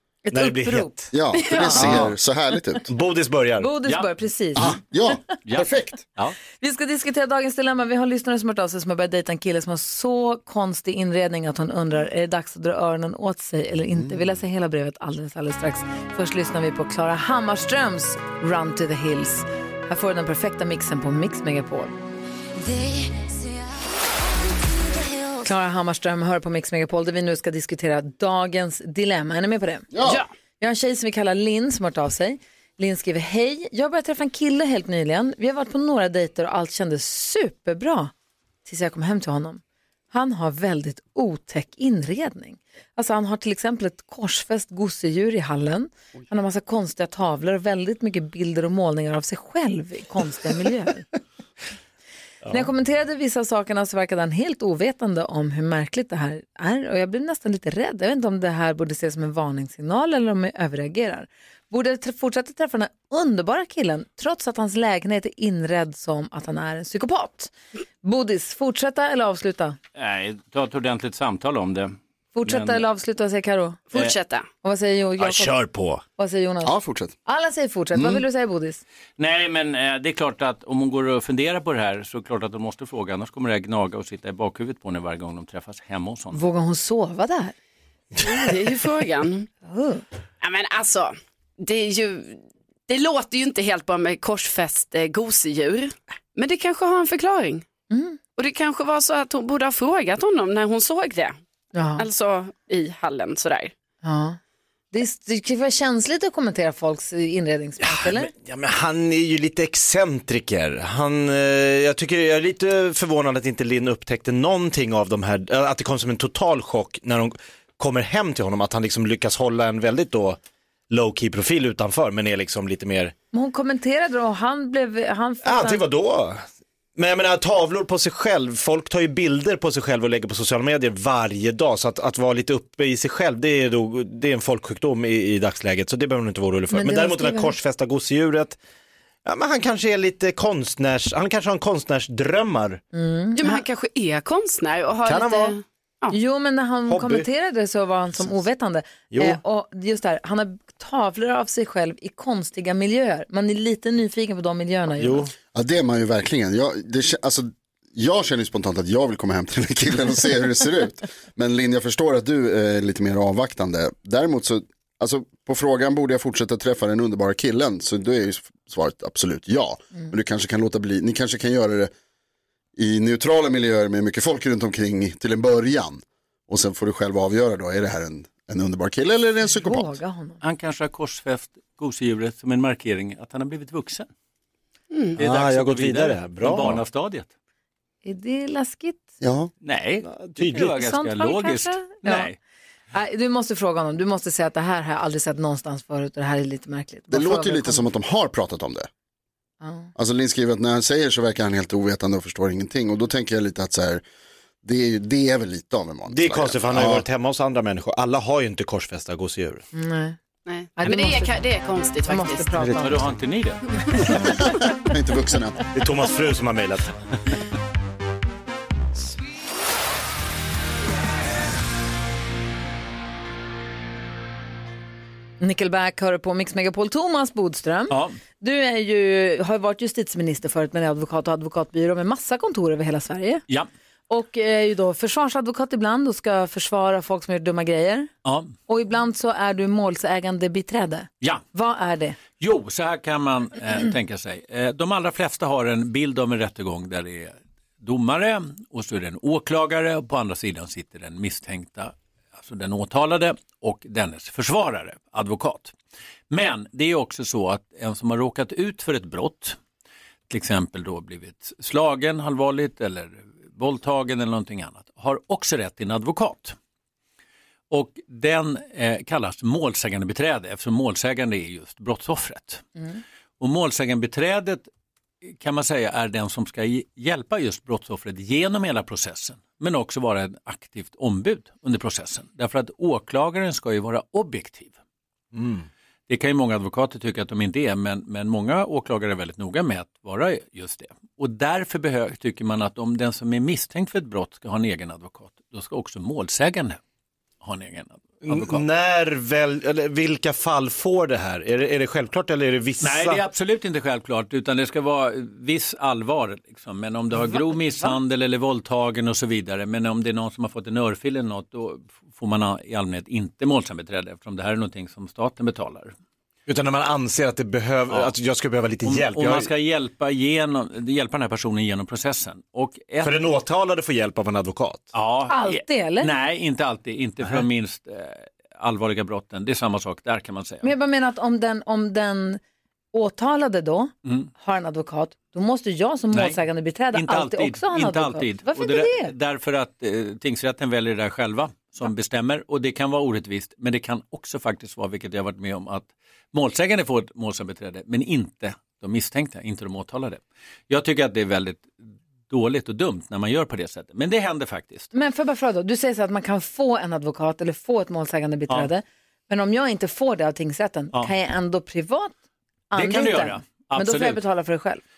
Ett När det blir upprop. hett. Ja, för Ja. det ser så härligt ut. Bodis börjar. Bodis börjar, precis. Ja, Ja. perfekt. Ja. Vi ska diskutera dagens dilemma. Vi har en lyssnare som har hört av sig som har börjat dejta en kille som har så konstig inredning att hon undrar är det dags att dra öronen åt sig eller inte. Vi läser hela brevet alldeles, alldeles strax. Först lyssnar vi på Klara Hammarströms Run to the Hills. Här får du den perfekta mixen på Mix Megapol. Klara Hammarström hör på Mix Megapol där vi nu ska diskutera dagens dilemma. Är ni med på det? Ja. Ja. Vi har en tjej som vi kallar Linn som har hört av sig. Linn skriver hej, jag började träffa en kille helt nyligen. Vi har varit på några dejter och allt kändes superbra tills jag kom hem till honom. Han har väldigt otäck inredning. Alltså han har till exempel ett korsfäst gosedjur i hallen. Han har massa konstiga tavlor och väldigt mycket bilder och målningar av sig själv i konstiga miljöer. När jag kommenterade vissa av sakerna så verkade han helt ovetande om hur märkligt det här är och jag blev nästan lite rädd. Jag vet inte om det här borde ses som en varningssignal eller om jag överreagerar. Borde jag trä- fortsätta träffa den här underbara killen trots att hans lägenhet är inredd som att han är en psykopat? Bodis, fortsätta eller avsluta? Nej, ta ett ordentligt samtal om det. Fortsätta Men- eller avsluta, vad säger Karo? Fortsätta. Och vad säger Jakob? på. Vad säger Jonas? fortsätt. Alla säger fortsätt. Vad Mm. vill du säga Bodis? Nej, men eh, det är klart att om hon går och funderar på det här så är det klart att hon måste fråga. Annars kommer det här gnaga och sitta i bakhuvudet på henne varje gång de träffas hemma hos honom. Vågar hon sova där? Det är ju frågan. Oh. Ja, men alltså, det, är ju, det låter ju inte helt bra med korsfäst eh, gosedjur. Men det kanske har en förklaring. Mm. Och det kanske var så att hon borde ha frågat honom när hon såg det. Ja. Alltså i hallen sådär. Ja. Det, är, det kan ju vara känsligt att kommentera folks inredningsplats, eller? Ja, men han är ju lite excentriker. Han, eh, jag, tycker, jag är lite förvånad att inte Linn upptäckte någonting av de här, eh, att det kom som en total chock när hon kommer hem till honom, att han liksom lyckas hålla en väldigt då low key profil utanför men är liksom lite mer, Men hon kommenterade och han blev... Han ja ah, till vadå? Men jag menar tavlor på sig själv, folk tar ju bilder på sig själv och lägger på sociala medier varje dag så att, att vara lite uppe i sig själv det är, då, det är en folksjukdom i, i dagsläget så det behöver man inte vara orolig för. Men Men, det de däremot det här skriver- korsfästa gosedjuret, Ja, men han kanske är lite konstnärs, han kanske har en konstnärsdrömmar. Mm. Jo, men han kanske är konstnär och har Kan han lite... vara. Jo, men när han Hobby. kommenterade det så var han som ovetande. Jo. Eh, och just där, han har tavlor av sig själv i konstiga miljöer. Man är lite nyfiken på de miljöerna. Jonas. Ja, det är man ju verkligen. Jag, det, kä- alltså, jag känner ju spontant att jag vill komma hem till den här killen och se hur det ser ut. Men Linn, jag förstår att du är lite mer avvaktande. Däremot så, alltså, på frågan borde jag fortsätta träffa den underbara killen, så då är ju svaret absolut ja. Men du kanske kan låta bli, ni kanske kan göra det i neutrala miljöer med mycket folk runt omkring till en början. Och sen får du själv avgöra då, är det här en, en underbar kille eller är det en psykopat? Han kanske har korsfäst gosedjuret som en markering att han har blivit vuxen. Mm. Det är Ah, dags jag att har gå gått vidare. vidare. Bra. I barnastadiet. Är det läskigt? Ja. Nej, I det var ett ganska sånt fall logiskt. kanske? Ja. Nej. Nej, du måste fråga honom. Du måste säga att det här har jag aldrig sett någonstans förut och det här är lite märkligt. Det Bara fråga låter ju var lite kommer- som att de har pratat om det. Ja. Alltså Linn skriver att när han säger så verkar han helt ovetande och förstår ingenting. Och då tänker jag lite att så här, det är, ju- det är väl lite av en vanlig Det är slaggare. konstigt för han har ju Ja. varit hemma hos andra människor. Alla har ju inte korsfästa gosedjur. Nej. Nej. Men det, är, det är konstigt måste faktiskt. prata om Vadå, har inte ni det? Jag är inte vuxen än. Det är Thomas fru som har mejlat. Nickelback hör på Mix Megapol. Thomas Bodström, du är ju, har ju varit justitieminister förut men är advokat och advokatbyrå med massa kontor över hela Sverige. Ja. Och är ju då försvarsadvokat ibland och ska försvara folk som gör dumma grejer. Ja. Och ibland så är du målsägande biträde. ja. Vad är det? Jo, så här kan man eh, tänka sig. Eh, de allra flesta har en bild av en rättegång där det är domare och så är det en åklagare och på andra sidan sitter den misstänkta, alltså den åtalade och dennes försvarare, advokat. Men det är också så att en som har råkat ut för ett brott, till exempel då blivit slagen allvarligt eller våldtagen eller någonting annat, har också rätt till en advokat. Och den eh, kallas målsägande beträde eftersom målsägande är just brottsoffret. Och målsägandebiträdet kan man säga är den som ska hj- hjälpa just brottsoffret genom hela processen men också vara ett aktivt ombud under processen. Därför att åklagaren ska ju vara objektiv. Det kan ju många advokater tycka att de inte är, men, men många åklagare är väldigt noga med att vara just det. Och därför behö- tycker man att om den som är misstänkt för ett brott ska ha en egen advokat, då ska också målsägande ha en egen advokat. När väl, eller vilka fall får det här? Är det, är det självklart eller är det vissa? Nej, det är absolut inte självklart, utan det ska vara viss allvar. Liksom. Men om du har grov misshandel eller våldtagen och så vidare, men om det är någon som har fått en örfil eller något, då får man ha- i allmänhet inte målsägandebiträde, eftersom det här är någonting som staten betalar. Utan när man anser att, det behöver, Ja. att jag skulle behöva lite Om- hjälp. om Jag- man ska hjälpa, genom, hjälpa den här personen genom processen. Och eh, ett... För den åtalade får hjälp av en advokat? Ja, Alltid, eller? Nej, inte alltid. Inte för de minst eh, allvarliga brotten. Det är samma sak där kan man säga. Men jag bara menar att om den, om den åtalade då Mm. har en advokat, då måste jag som Nej, målsägande biträde alltid, Inte alltid. också ha en inte advokat. alltid. Varför Och inte där- Därför att eh, tingsrätten väljer det där själva som bestämmer och det kan vara orättvist men det kan också faktiskt vara, vilket jag har varit med om, att målsägande får ett målsägandebiträde men inte de misstänkta, inte de åtalade. Jag tycker att det är väldigt dåligt och dumt när man gör på det sättet, men det händer faktiskt. Men för bara fråga då, du säger så att man kan få en advokat eller få ett målsägande biträde. Men om jag inte får det av tingsrätten, Ja. kan jag ändå privat Det kan anlita? du göra, Men då får jag absolut. betala för det själv.